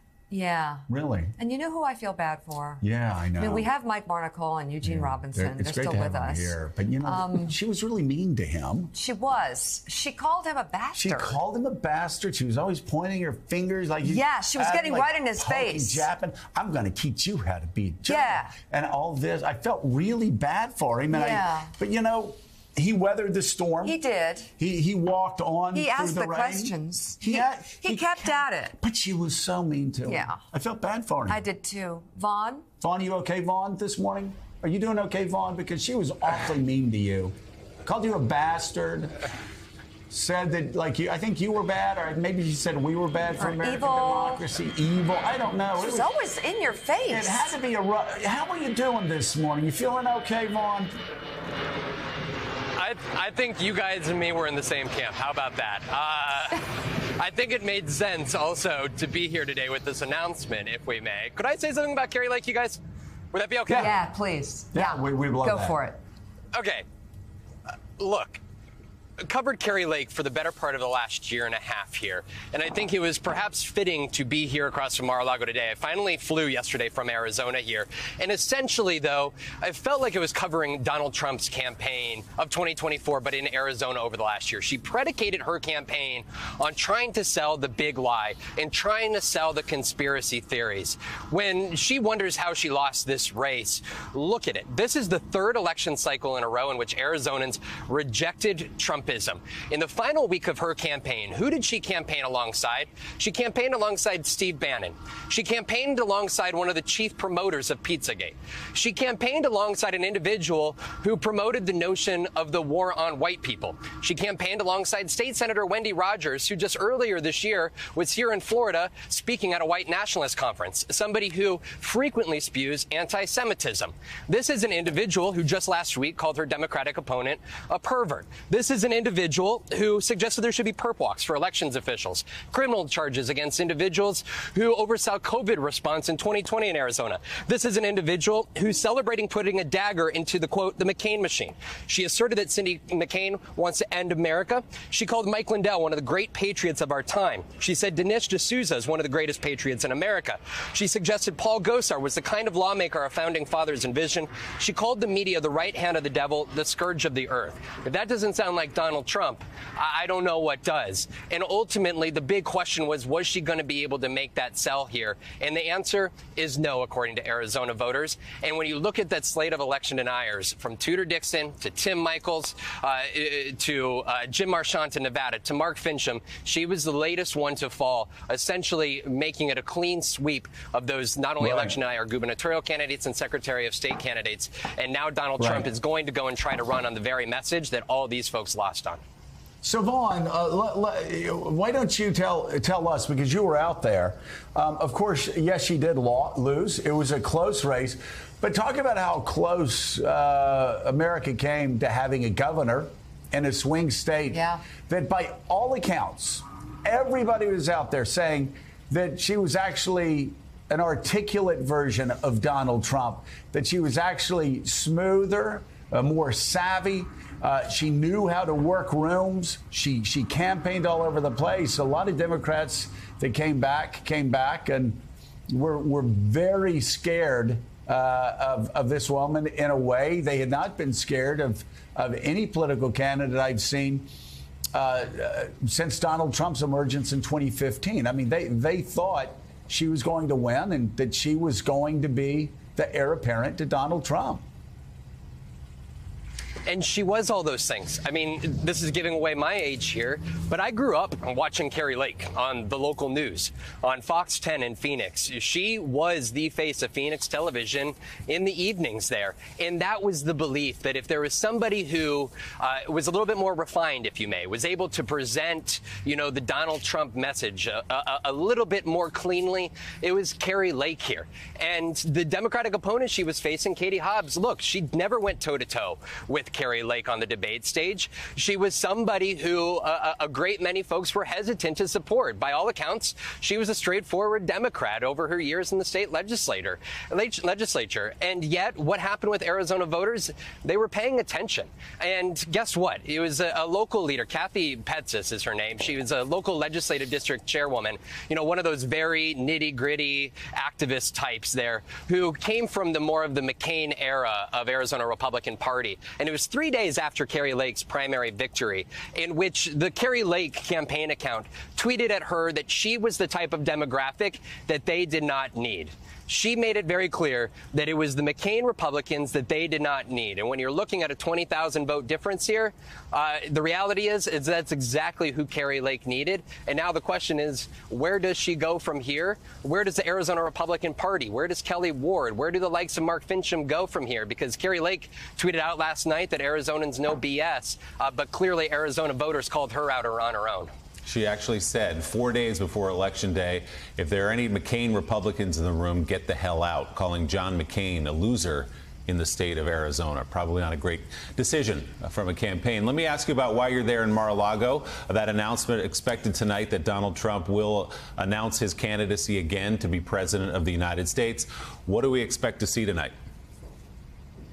Yeah. Really? And you know who I feel bad for? Yeah, I know. I mean, we have Mike Barnicle and Eugene Yeah. Robinson. They're- They're, still to have with them us. Um, here, but you know, she was really mean to him. She was. She called him a bastard. She called him a bastard. She was always pointing her fingers like Yeah, she was acting getting right in his face. Japping. I'm going to teach you how to be German." Yeah. And all this, I felt really bad for him. And Yeah. I, but you know, he weathered the storm. He did. He he walked on. He through asked the, the questions. He He- a- he kept at it. But she was so mean to him. Yeah. I felt bad for him. I did too. Vaughn? Vaughn, you okay, Vaughn, this morning? Are you doing okay, Vaughn? Because she was awfully mean to you. Called you a bastard. Said that, like, you, I think you were bad, or maybe she said we were bad for Or American evil. democracy. Evil. I don't know. It She's was- always in your face. It had to be a. How are you doing this morning? You feeling okay, Vaughn? I, I think you guys and me were in the same camp. How about that? Uh, I think it made sense also to be here today with this announcement, if we may. Could I say something about Kari Lake, you guys? Would that be okay? yeah, please. Yeah, we- we love Go that. for it. Okay. Uh, look, covered Kari Lake for the better part of the last year and a half here, and I think it was perhaps fitting to be here across from Mar-a-Lago today. I finally flew yesterday from Arizona here, and essentially, though, I felt like it was covering Donald Trump's campaign of 2024, but in Arizona over the last year. She predicated her campaign on trying to sell the big lie and trying to sell the conspiracy theories. When she wonders how she lost this race, look at it. This is the third election cycle in a row in which Arizonans rejected Trumpism. In the final week of her campaign, who did she campaign alongside? She campaigned alongside Steve Bannon. She campaigned alongside one of the chief promoters of Pizzagate. She campaigned alongside an individual who promoted the notion of the war on white people. She campaigned alongside State Senator Wendy Rogers, who just earlier this year was here in Florida speaking at a white nationalist conference, somebody who frequently spews anti-Semitism. This is an individual who just last week called her Democratic opponent a pervert. This is an individual who suggested there should be perp walks for elections officials, criminal charges against individuals who oversaw COVID response in 2020 in Arizona. This is an individual who's celebrating putting a dagger into the quote, the McCain machine. She asserted that Cindy McCain wants to end America. She called Mike Lindell one of the great patriots of our time. She said Dinesh D'Souza is one of the greatest patriots in America. She suggested Paul Gosar was the kind of lawmaker our founding fathers envisioned. She called the media the right hand of the devil, the scourge of the earth. If that doesn't sound like Donald Trump, I, I don't know what does. And ultimately, the big question was, was she going to be able to make that sell here? And the answer is no, according to Arizona voters. And when you look at that slate of election deniers, from Tudor Dixon to Tim Michels uh, to uh, Jim Marchant in Nevada to Mark Finchem, she was the latest one to fall, essentially making it a clean sweep of those not only Right. election denier gubernatorial candidates and Secretary of State candidates. And now Donald Right. Trump is going to go and try to run on the very message that all these folks lost on. So Vaughn, uh, le- le- why don't you tell tell us because you were out there? Um, of course, yes, she did lo- lose. It was a close race, but talk about how close uh, America came to having a governor in a swing state. Yeah. That, by all accounts, everybody was out there saying that she was actually an articulate version of Donald Trump. That she was actually smoother, uh, more savvy. Uh, she knew how to work rooms. She she campaigned all over the place. A lot of Democrats that came back came back and were were very scared uh, of of this woman. In a way, they had not been scared of of any political candidate I've seen. Uh, uh, since Donald Trump's emergence in 2015, I mean, they they thought she was going to win and that she was going to be the heir apparent to Donald Trump. And she was all those things. I mean, this is giving away my age here, but I grew up watching Kari Lake on the local news on Fox 10 in Phoenix. She was the face of Phoenix television in the evenings there. And that was the belief that if there was somebody who uh, was a little bit more refined, if you may, was able to present, you know, the Donald Trump message a, a, a little bit more cleanly, it was Kari Lake here. And the Democratic opponent she was facing, Katie Hobbs, look, she never went toe to toe with Kari Lake on the debate stage. She was somebody who uh, a great many folks were hesitant to support. By all accounts, she was a straightforward Democrat over her years in the state legislature. Legislature, and yet, what happened with Arizona voters? They were paying attention. And guess what? It was a, a local leader, Kathy Petsas is her name. She was a local legislative district chairwoman. You know, one of those very nitty gritty activist types there who came from the more of the McCain era of Arizona Republican Party. And it was three days after Kari Lake's primary victory in which the Kari Lake campaign account tweeted at her that she was the type of demographic that they did not need she made it very clear that it was the McCain Republicans that they did not need. And when you're looking at a 20,000 vote difference here, uh, the reality is, is that's exactly who Kari Lake needed. And now the question is, where does she go from here? Where does the Arizona Republican Party? Where does Kelli Ward? Where do the likes of Mark Finchem go from here? Because Kari Lake tweeted out last night that Arizonans know BS, uh, but clearly Arizona voters called her out or on her own. She actually said four days before Election Day, if there are any McCain Republicans in the room, get the hell out, calling John McCain a loser in the state of Arizona. Probably not a great decision from a campaign. Let me ask you about why you're there in Mar-a-Lago. That announcement expected tonight that Donald Trump will announce his candidacy again to be president of the United States. What do we expect to see tonight?